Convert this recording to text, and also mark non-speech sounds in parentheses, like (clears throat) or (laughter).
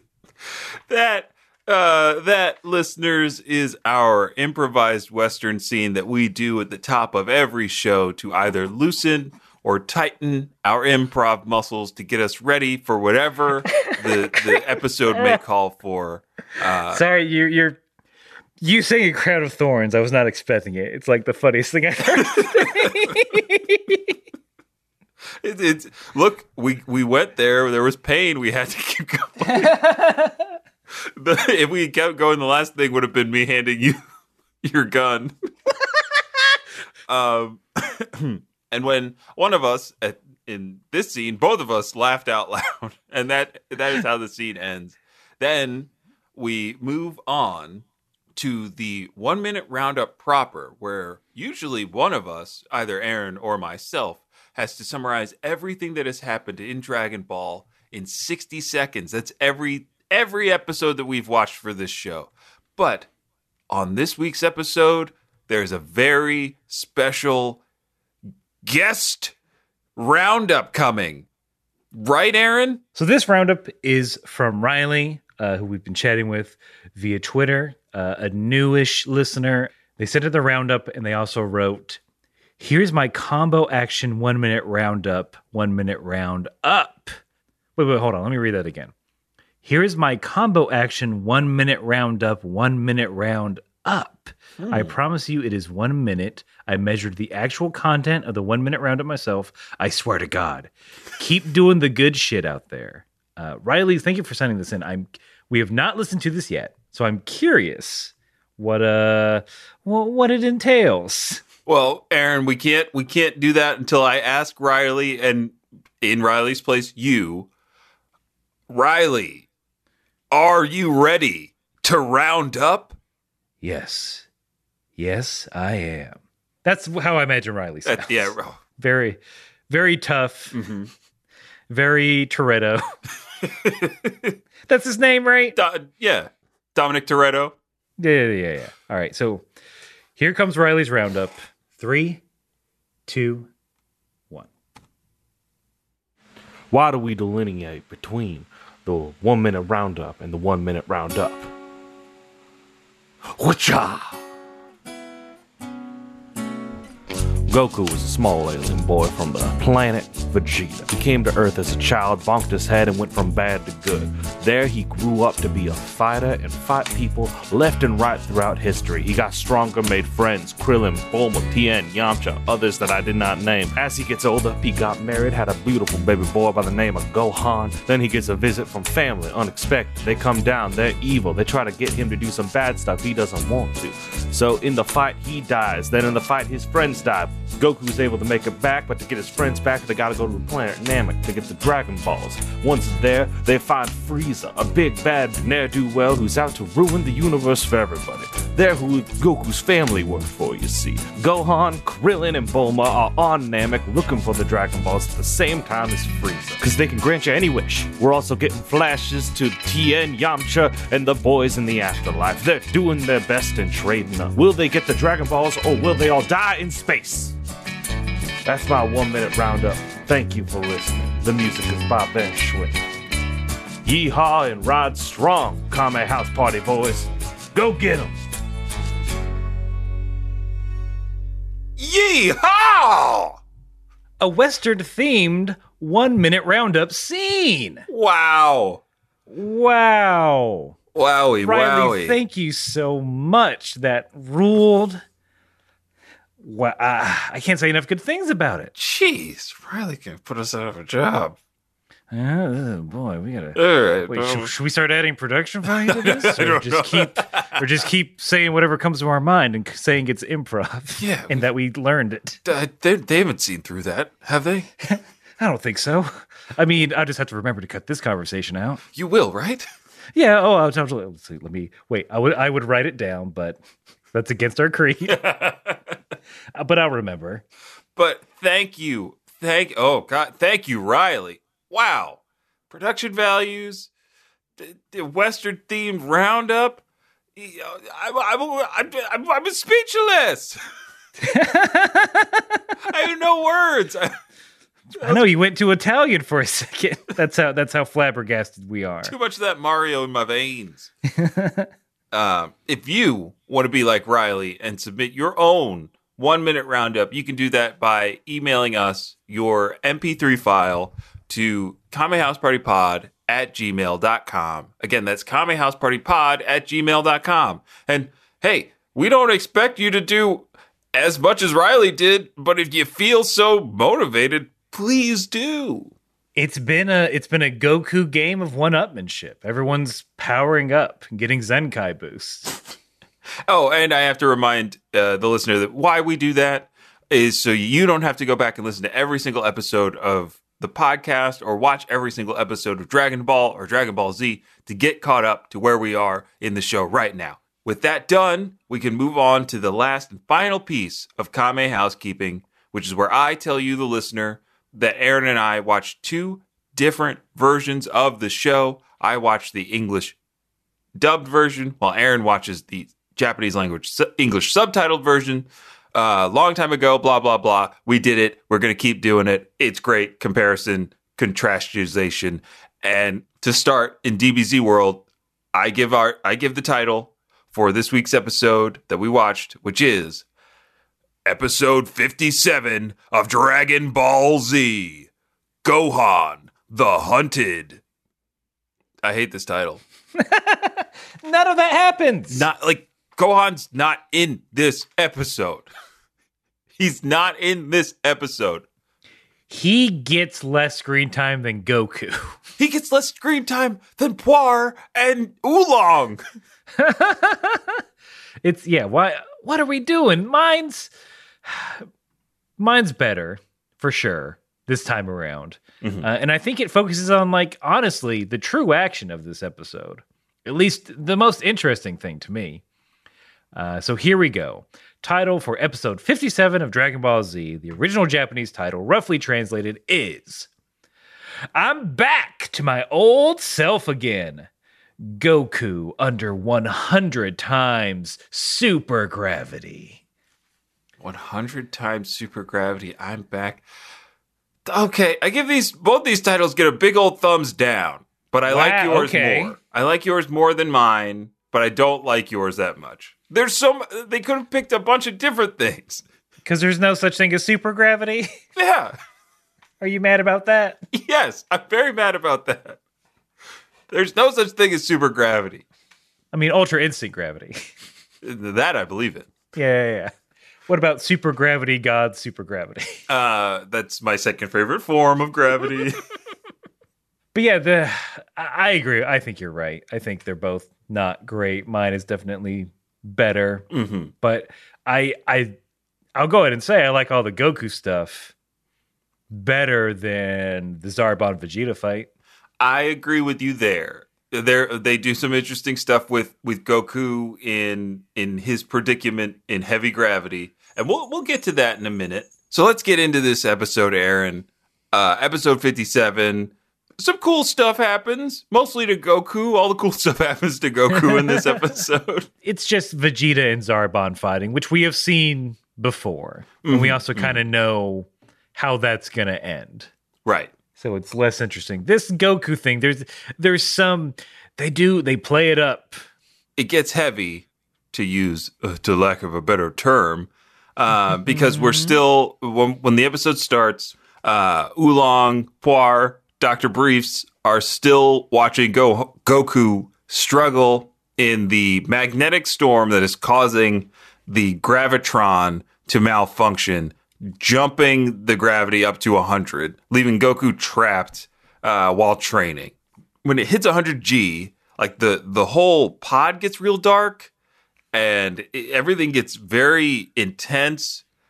that uh that listeners is our improvised western scene that we do at the top of every show to either loosen or tighten our improv muscles to get us ready for whatever the the episode may call for uh Sorry, you're you're you saying a crown of thorns. I was not expecting it. It's like the funniest thing I've heard. it, it's look we we went there there was pain we had to keep going (laughs) the, if we kept going the last thing would have been me handing you (laughs) your gun (laughs) um (clears throat) and when one of us at, in this scene both of us laughed out loud and that that is how the scene ends then we move on to the one minute roundup proper, where usually one of us, either Aaron or myself, has to summarize everything that has happened in Dragon Ball in 60 seconds. That's every every episode that we've watched for this show. But on this week's episode, there's a very special guest roundup coming. Right, Aaron? so this roundup is from Riley, uh, who we've been chatting with via Twitter, uh, a newish listener. They sent her the roundup, and they also wrote, "Here's my combo action one minute roundup, one minute round up." Wait, wait, hold on. Let me read that again. Here is my combo action one minute roundup, one minute round up. I promise you it is one minute. I measured the actual content of the one minute roundup myself. I swear to God. Keep doing the good shit out there. Uh, Riley, thank you for sending this in. I'm we have not listened to this yet, so I'm curious what uh what, what it entails. Well, Aaron, we can't we can't do that until I ask Riley and in Riley's place you. Riley, are you ready to round up? Yes. Yes, I am. That's how I imagine Riley sounds. Uh, (laughs) yeah. Very very tough, mhm. very Toretto. (laughs) That's his name, right? Do- yeah. Dominic Toretto. Yeah, yeah, yeah, yeah. All right. So here comes Riley's roundup. Three, two, one. Why do we delineate between the one minute roundup and the one minute roundup? Whatcha? Goku was a small alien boy from the planet Vegeta. He came to Earth as a child, bonked his head, and went from bad to good. There, he grew up to be a fighter and fight people left and right throughout history. He got stronger, made friends Krillin, Bulma, Tien, Yamcha, others that I did not name. As he gets older, he got married, had a beautiful baby boy by the name of Gohan. Then he gets a visit from family, unexpected. They come down, they're evil. They try to get him to do some bad stuff he doesn't want to. So in the fight, he dies. Then in the fight, his friends die. Goku's able to make it back, but to get his friends back, they gotta go to the planet Namek to get the Dragon Balls. Once there, they find Frieza, a big bad ne'er-do-well who's out to ruin the universe for everybody. They're who Goku's family worked for, you see. Gohan, Krillin, and Bulma are on Namek looking for the Dragon Balls at the same time as Frieza, because they can grant you any wish. We're also getting flashes to Tien, Yamcha, and the boys in the afterlife. They're doing their best and trading up. Will they get the Dragon Balls, or will they all die in space? That's my one minute roundup. Thank you for listening. The music is by Ben Schwitt. Yeehaw and ride strong, Kame House Party boys. Go get 'em. Yeehaw! A Western themed one minute roundup scene. Wow. Wow. Wowie, Riley, wowie. thank you so much. That ruled. Wow, uh, I can't say enough good things about it. Jeez, Riley can put us out of a job. Oh boy, we gotta. All right. Wait, well, should, should we start adding production value to this, (laughs) or just know. keep, or just keep saying whatever comes to our mind and saying it's improv? (laughs) Yeah, and that we learned it. uh, they, they haven't seen through that, have they? (laughs) I don't think so. I mean, I just have to remember to cut this conversation out. You will, right? Yeah. Oh, I'll totally. Let's see. Let me wait. I would. I would write it down, but that's against our creed. Uh, but I'll remember. But thank you. Thank oh god, thank you, Riley. Wow. Production values, the, the Western themed roundup. You I'm, I'm, I'm, I'm, speechless. (laughs) I have no words. I, (laughs) I know you went to Italian for a second. (laughs) That's how. That's how flabbergasted we are. too much of that Mario in my veins. um, if you want to be like Riley and submit your own one minute roundup, you can do that by emailing us your MP3 file to kamehousepartypod at gmail.com. Again, that's kamehousepartypod at gmail.com. And hey, we don't expect you to do as much as Riley did, but if you feel so motivated, please do. It's been a. It's been a Goku game of one-upmanship. Everyone's powering up, getting Zenkai boosts. (laughs) Oh, and I have to remind uh, the listener that why we do that is so you don't have to go back and listen to every single episode of the podcast or watch every single episode of Dragon Ball or Dragon Ball Z to get caught up to where we are in the show right now. With that done, we can move on to the last and final piece of Kame housekeeping, which is where I tell you, the listener, that Aaron and I watched two different versions of the show. I watched the English dubbed version, while Aaron watches the Japanese language su- English subtitled version. Uh, long time ago, blah blah blah. We did it. We're gonna keep doing it. It's great comparison, contrastization, and to start in DBZ world, I give our I give the title for this week's episode that we watched, which is episode fifty seven of Dragon Ball Z, Gohan the Hunted. I hate this title. (laughs) None of that happens. not like Gohan's not in this episode. He's not in this episode. He gets less screen time than Goku. He gets less screen time than Puar and Oolong. (laughs) It's yeah. Why? What are we doing? Mine's (sighs) mine's better for sure this time around, Mhm. uh, and I think it focuses on like honestly the true action of this episode. At least the most interesting thing to me. Uh, so here we go. Title for episode 57 of Dragon Ball Z. The original Japanese title, roughly translated, is I'm back to my old self again. Goku under 100 times super gravity. 100 times super gravity. I'm back. Okay, I give these both these titles get a big old thumbs down, but I like yours okay. more. I like yours more than mine, but I don't like yours that much. There's some they could have picked a bunch of different things. Because there's no such thing as super gravity. (laughs) Yeah. Are you mad about that? Yes, I'm very mad about that. There's no such thing as super gravity. I mean, ultra instant gravity. That I believe in. yeah, yeah, yeah. What about super gravity, God, super gravity? Uh, that's my second favorite form of gravity. (laughs) But yeah, the I I agree. I think you're right. I think they're both not great. Mine is definitely better, hmm but I I I'll go ahead and say I like all the Goku stuff better than the Zarbon Vegeta fight. I agree with you there. There, they do some interesting stuff with with Goku in in his predicament in heavy gravity, and we'll we'll get to that in a minute. So let's get into this episode, Aaron. Uh, episode fifty seven. Some cool stuff happens, mostly to Goku. All the cool (laughs) stuff happens to Goku in this (laughs) episode. It's just Vegeta and Zarbon fighting, which we have seen before, and we Mhm, also kind of know how that's going to end. right. so it's less interesting. This Goku thing, there's there's some they do they play it up. it gets heavy to use uh, to lack of a better term uh, because we're still when, when the episode starts uh, oolong puar dr briefs are still watching Go- goku struggle in the magnetic storm that is causing the gravitron to malfunction jumping the gravity up to 100 leaving goku trapped uh, while training. When it hits 100g like the the whole pod gets real dark and everything gets very intense